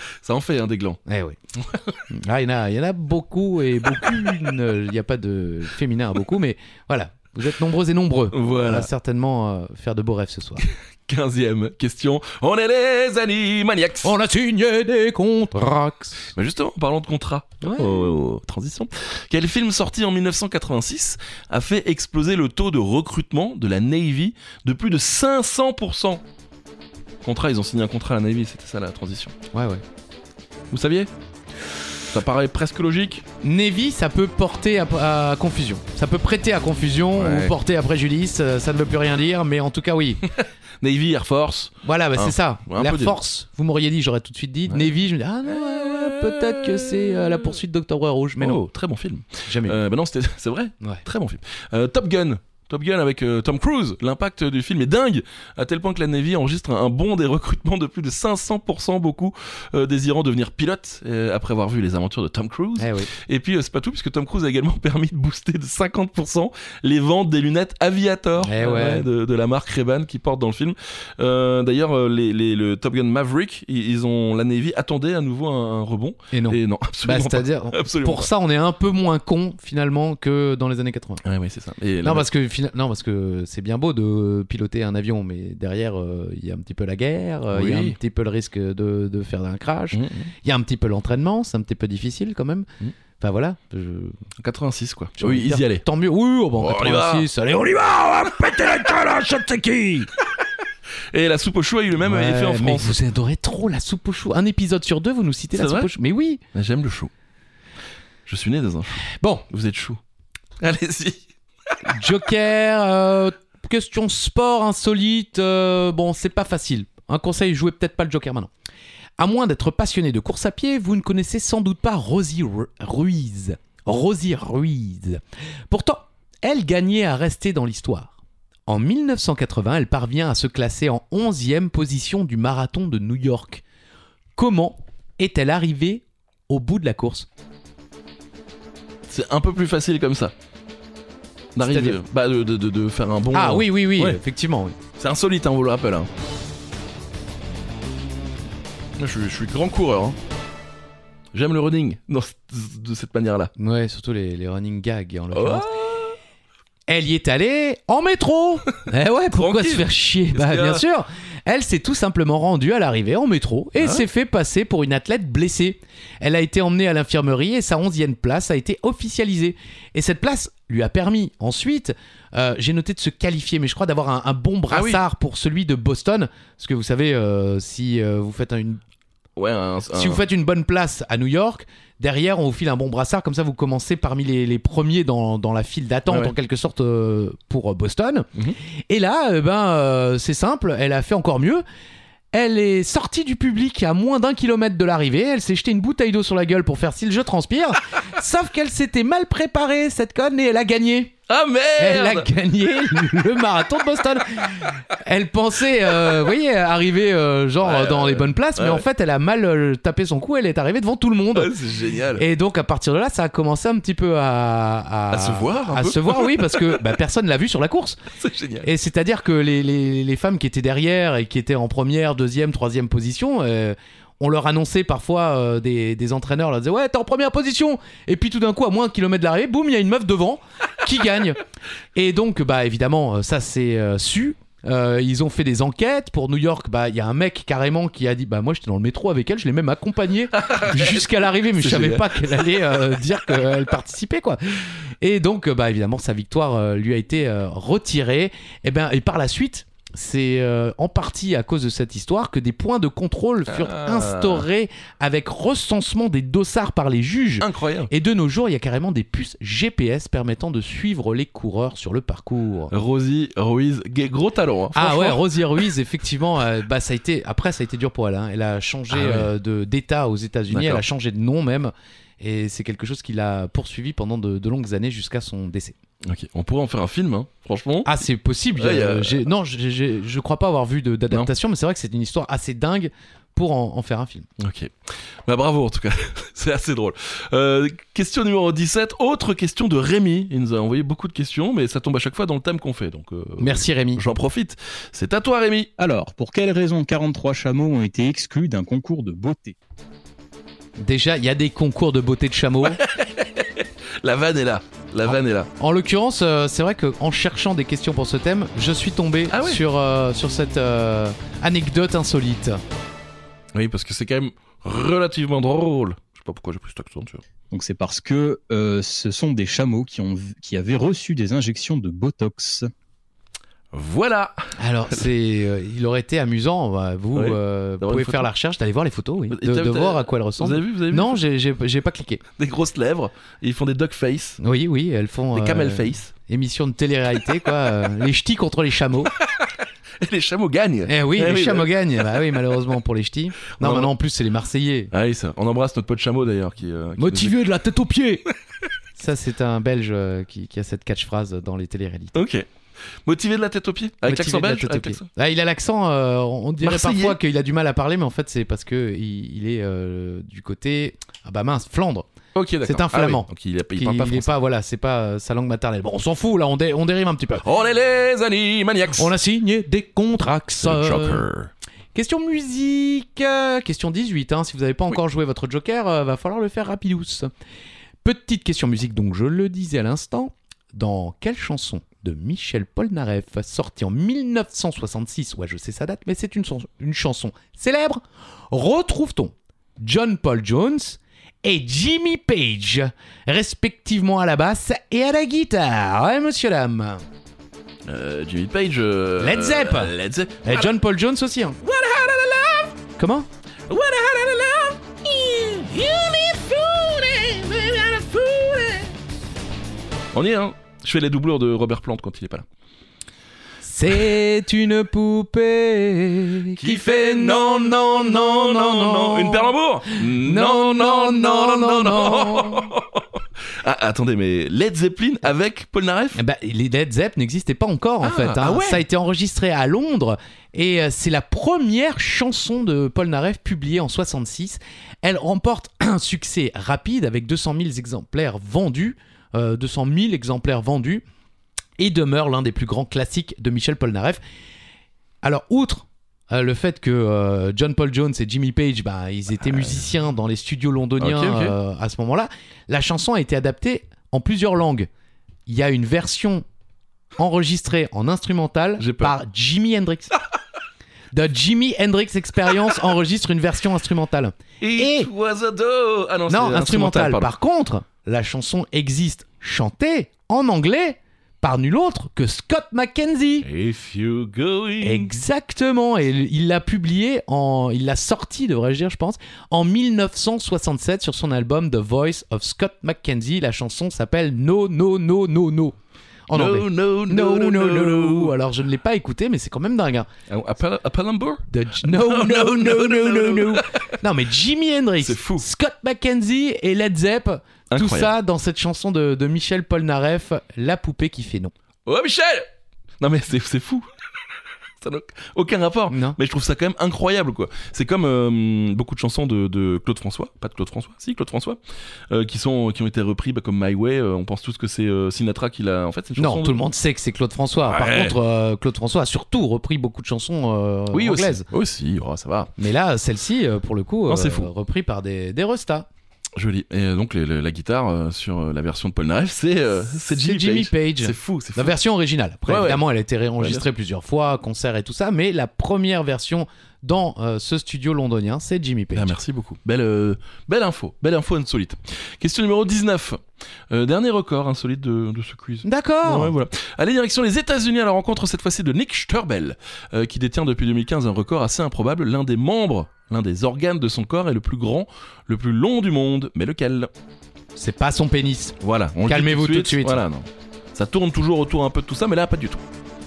Ça en fait hein, des glands. Eh oui. Ah, il y, en a- il y en a beaucoup et beaucoup. Il n'y a pas de féminin à beaucoup, mais voilà. Vous êtes nombreux et nombreux. On va Voilà. certainement euh, faire de beaux rêves ce soir. 15ème question. On est les animaniacs. On a signé des contrats. Mais justement, en parlant de contrat, Ouais. oh, oh, oh, transition. Quel film sorti en 1986 a fait exploser le taux de recrutement de la Navy de plus de 500% Contrat, ils ont signé un contrat à la Navy, c'était ça la transition. Ouais, ouais. Vous saviez Ça paraît presque logique. Navy, ça peut porter à, à confusion. Ça peut prêter à confusion Ouais. ou porter à préjudice. euh, Ça ne veut plus rien dire, mais en tout cas, oui. Navy, Air Force. Voilà, bah, Un- c'est ça. ouais, un L'air peu des- force, vous m'auriez dit, j'aurais tout de suite dit. Ouais. Navy, je me dis, ah non, ouais, ouais, peut-être que c'est euh, la poursuite d'Octobre Rouge, mais non, Oh, très bon film. jamais. Euh, bah non, c'était- c'est vrai. Ouais. Très bon film. Euh, Top Gun. Top Gun avec euh, Tom Cruise. L'impact du film est dingue, à tel point que la Navy enregistre un, un bond des recrutements de plus de 500%, beaucoup euh, désirant devenir pilote euh, après avoir vu les aventures de Tom Cruise. Eh oui. Et puis, euh, c'est pas tout, puisque Tom Cruise a également permis de booster de 50% les ventes des lunettes Aviator euh, Eh ouais. de, de la marque Ray-Ban qui porte dans le film. Euh, D'ailleurs, euh, les, les- le Top Gun Maverick, ils, ils ont, la Navy attendait à nouveau un, un rebond. Et non. Et non, Bah, absolument pas. C'est-à-dire, Absolument pour ça, on est un peu moins con finalement que dans les années 80. pas. Ouais, ouais, c'est ça. Et la- Non parce, que, fina- non, parce que c'est bien beau de piloter un avion, mais derrière, euh, il y a un petit peu la guerre, euh, il y a Oui. un petit peu le risque de, de faire un crash, il Mmh, mmh. y a un petit peu l'entraînement, c'est un petit peu difficile quand même. Mm. Enfin voilà. je- 86, quoi. j'ai envie de dire, Tant mieux. Oui, oh, bah, en Oh, on y va. 86, allez, on y va Et la soupe au chou a eu le même Ouais, effet en Mais France. vous adorez trop la soupe au chou. Un épisode sur deux, vous nous citez la C'est soupe vrai au chou. Mais oui. J'aime le chou. Je suis né dans un chou. Bon, Vous êtes chou. Allez-y. Joker, euh, question sport insolite. euh, bon, c'est pas facile. Un conseil, jouez peut-être pas le Joker maintenant. À moins d'être passionné de course à pied, vous ne connaissez sans doute pas Rosie Ru- Ruiz. Rosie Ruiz. Pourtant, elle gagnait à rester dans l'histoire. En 1980, elle parvient à se classer en 11e position du marathon de New York. Comment est-elle arrivée au bout de la course C'est un peu plus facile comme ça. D'arriver. C'est-à-dire Bah, de, de- de- de faire un bon. Ah oui, oui, oui, Ouais. effectivement. oui. C'est insolite, hein, on vous le rappelle. hein. Moi, Je, suis- je suis grand coureur. hein. J'aime le running dans c- de cette manière-là. Ouais, surtout les, les running gags en Oh, l'occurrence. Elle y est allée en métro Eh ouais, pourquoi Tranquille. se faire chier Qu'est-ce Bah qu'il y a bien sûr Elle s'est tout simplement rendue à l'arrivée en métro et Hein s'est fait passer pour une athlète blessée. Elle a été emmenée à l'infirmerie et sa onzième place a été officialisée. Et cette place lui a permis ensuite, euh, j'ai noté de se qualifier, mais je crois d'avoir un, un bon Ah oui. brassard pour celui de Boston. Parce que vous savez, euh, si, euh, vous faites un- une, Oh. ouais, un- si Hein, un- vous faites une bonne place à New York, derrière on vous file un bon brassard, comme ça vous commencez parmi les, les premiers dans, dans la file d'attente Ouais, ouais. en quelque sorte euh, pour euh, Boston. Mhm. Et là, eh ben, euh, c'est simple, elle a fait encore mieux. Elle est sortie du public à moins d'un kilomètre de l'arrivée. Elle s'est jetée une bouteille d'eau sur la gueule pour faire style je transpire. Sauf qu'elle s'était mal préparée, cette conne, et elle a gagné. Ah merde Elle a gagné le marathon de Boston. Elle pensait, euh, vous voyez, arriver euh, genre Ouais, dans ouais, les bonnes places, ouais, Ah, mais en ouais. fait, elle a mal euh, tapé son coup. Elle est arrivée devant tout le monde. Ouais, C'est génial. Et donc à partir de là, ça a commencé un petit peu à, à, À se voir un à peu. se voir, oui, parce que bah, personne l'a vu sur la course. C'est génial. Et c'est-à-dire que les, les- les femmes qui étaient derrière et qui étaient en première, deuxième, troisième position, euh, on leur annonçait parfois euh, des, des entraîneurs, leur disaient ouais t'es en première position. Et puis tout d'un coup, à moins d'un kilomètre de l'arrivée, boum, il y a une meuf devant qui gagne. Et donc bah évidemment, euh, ça c'est euh, su. Euh, ils ont fait des enquêtes pour New York. Bah, il y a un mec carrément qui a dit bah moi j'étais dans le métro avec elle, je l'ai même accompagnée jusqu'à l'arrivée, mais je C'est savais génial. pas qu'elle allait euh, dire qu'elle participait quoi. Et donc, euh, bah, évidemment, sa victoire euh, lui a été euh, retirée. Et, ben, et par la suite, c'est euh, en partie à cause de cette histoire que des points de contrôle furent Ah. instaurés avec recensement des dossards par les juges. Incroyable. Et de nos jours, il y a carrément des puces GPS permettant de suivre les coureurs sur le parcours. Rosie Ruiz, gue- gros talent. hein. Ah Franchement, ouais, Rosie Ruiz, effectivement, euh, bah, ça a été, après ça a été dur pour elle. hein. Elle a changé Ah ouais. euh, de- d'état aux États-Unis, elle D'accord. a changé de nom même. Et c'est quelque chose qui l'a poursuivi pendant de- de longues années jusqu'à son décès. Ok, on pourrait en faire un film, hein. franchement. Ah, c'est possible. Ouais, euh, y a- j'ai- Non, j'ai- j'ai- je crois pas avoir vu de- d'adaptation, mais c'est vrai que c'est une histoire assez dingue pour en, en faire un film. Ok. Bah bravo en tout cas, c'est assez drôle. Euh, question numéro 17, autre question de Rémi. Il nous a envoyé beaucoup de questions, mais ça tombe à chaque fois dans le thème qu'on fait. Donc euh, Merci Rémi. j'en profite. C'est à toi Rémi. Alors, pour quelle raison 43 chameaux ont été exclus d'un concours de beauté Déjà, il y a des concours de beauté de chameau. La vanne est là. La vanne est là. En l'occurrence, euh, c'est vrai que en cherchant des questions pour ce thème, je suis tombé Ah ouais. sur, euh, sur cette euh, anecdote insolite. Oui, parce que c'est quand même relativement drôle. Je sais pas pourquoi j'ai pris cet accent. tu vois. Donc c'est parce que euh, ce sont des chameaux qui, ont, qui avaient reçu des injections de Botox. Voilà. Alors, c'est, euh, il aurait été amusant. bah, vous Oui. euh, D'avoir pouvez une photo. faire la recherche, d'aller voir les photos, oui, Et de, t'as- de t'as- voir à quoi elles Vous ressemblent. avez vu, vous avez vu Non, j'ai- j'ai j'ai pas cliqué. Des grosses lèvres, et ils font des dog face, Oui, oui, elles font des euh, camel face. émission de télé-réalité, quoi. euh, les ch'tis contre les chameaux. Et les chameaux gagnent. Eh oui, Eh les oui, chameaux gagnent. Bah oui, malheureusement pour les ch'tis. Non, Non. maintenant en plus, c'est les Marseillais. Ah oui, ça. On embrasse notre pote chameau d'ailleurs qui. euh, qui Motivé de la tête aux pieds. Ça, c'est un Belge euh, qui, qui a cette catchphrase dans les télé-réalités. nous- Ok. Motivé de la tête aux pieds Motivé Avec l'accent de la belge tête aux Avec pieds. l'accent- Ah, il a l'accent, euh, on dirait Marseillais. parfois qu'il a du mal à parler, mais en fait, c'est parce que il, il est euh, du côté. Ah bah mince, Flandre. Ok, d'accord. C'est un Ah oui, Flamand. Donc il, a- il Qui- parle pas il est français. pas, voilà, c'est pas euh, sa langue maternelle. Bon, on s'en fout, là, on, dé- on dérive un petit peu. On est les animaniacs. On a signé des contrats. Le Joker. Question musique. euh, Question 18. hein, Si vous n'avez pas encore joué votre Joker, euh, va falloir le faire rapidous. Petite question musique, donc je le disais à l'instant. Dans quelle chanson de Michel Polnareff, sortie en 1966, ouais je sais sa date, mais c'est une, son- une chanson célèbre, retrouve-t-on John Paul Jones et Jimmy Page, respectivement à la basse et à la guitare, hein, monsieur dame Euh, Jimmy Page. euh, Led Zepp. euh, Led Zepp. Et Eh, John Paul Jones aussi. hein. Comment On y est, hein. Je fais les doublures de Robert Plant quand il est pas là. C'est une poupée Qui fait non, non, non, non, non. Une perlembour Non, non, non, non, non. ah, attendez, mais Led Zeppelin avec Paul Naref Eh ben, les Led Zepp n'existaient pas encore en Ah, fait. hein. ah ouais. Ça a été enregistré à Londres et euh, c'est la première chanson de Paul Naref publiée en 66. Elle remporte un succès rapide avec 200 000 exemplaires vendus, euh, 200 000 exemplaires vendus et demeure l'un des plus grands classiques de Michel Polnareff. Alors outre euh, le fait que euh, John Paul Jones et Jimmy Page, bah, ils étaient musiciens dans les studios londoniens Ok, euh. ok. euh, à ce moment-là, la chanson a été adaptée en plusieurs langues. Il y a une version enregistrée en instrumental J'ai peur. par Jimi Hendrix. The Jimi Hendrix Experience enregistre une version instrumentale. Et- It was a do. Ah non, c'est Non, instrumentale. pardon. Par contre, la chanson existe chantée en anglais par nul autre que Scott McKenzie. If you go in. Exactement, et il il l'a publié en, il l'a sorti, devrais-je dire, je pense, en 1967 sur son album The Voice of Scott McKenzie. La chanson s'appelle No No No No No en anglais. no, No no, no, No Oh, No No. Alors je ne l'ai pas écouté, mais c'est quand même dingue. hein. À Pal- à Palembur The J- No No No No No No. Non mais Jimi Hendrix, C'est fou. Scott McKenzie et Led Zepp, tout Incroyable. ça dans cette chanson de, de Michel Polnareff, La poupée qui fait non. Oh, Michel Non, mais c'est c'est fou. ça n'a aucun rapport. Non. Mais je trouve ça quand même incroyable, quoi. C'est comme euh, beaucoup de chansons de, de Claude François, pas de Claude François, si Claude François, euh, qui sont qui ont été repris bah, comme My Way. euh, on pense tous que c'est euh, Sinatra qui l'a. En fait, c'est une chanson. Non, de- tout le monde sait que c'est Claude François. Par Ouais. contre, euh, Claude François a surtout repris beaucoup de chansons euh, Oui, aussi. anglaises. Aussi, oh, ça va. Mais là, celle-ci, euh, pour le coup, Non, c'est euh, fou. repris par des, des restas. Joli. Et euh, donc les- les- la guitare euh, sur euh, la version de Paul Naref, c'est euh, c'est Jimmy, Page. Page. C'est fou, c'est fou. La version originale. Après, Ouais, ouais. évidemment, elle a été réenregistrée plusieurs fois, concert et tout ça, mais la première version dans euh, ce studio londonien, c'est Jimmy Page. Ah, merci beaucoup. Belle, euh, belle info. Belle info insolite. Question numéro 19. Euh, dernier record insolite de, de ce quiz. D'accord. Ouais, voilà. Allez, direction les États-Unis à la rencontre cette fois-ci de Nick Sturbel, euh, qui détient depuis 2015 un record assez improbable. L'un des membres, l'un des organes de son corps est le plus grand, le plus long du monde. Mais lequel C'est pas son pénis. Voilà, on le dit Calmez-vous tout de suite. Voilà, non. Ça tourne toujours autour un peu de tout ça, mais là, pas du tout.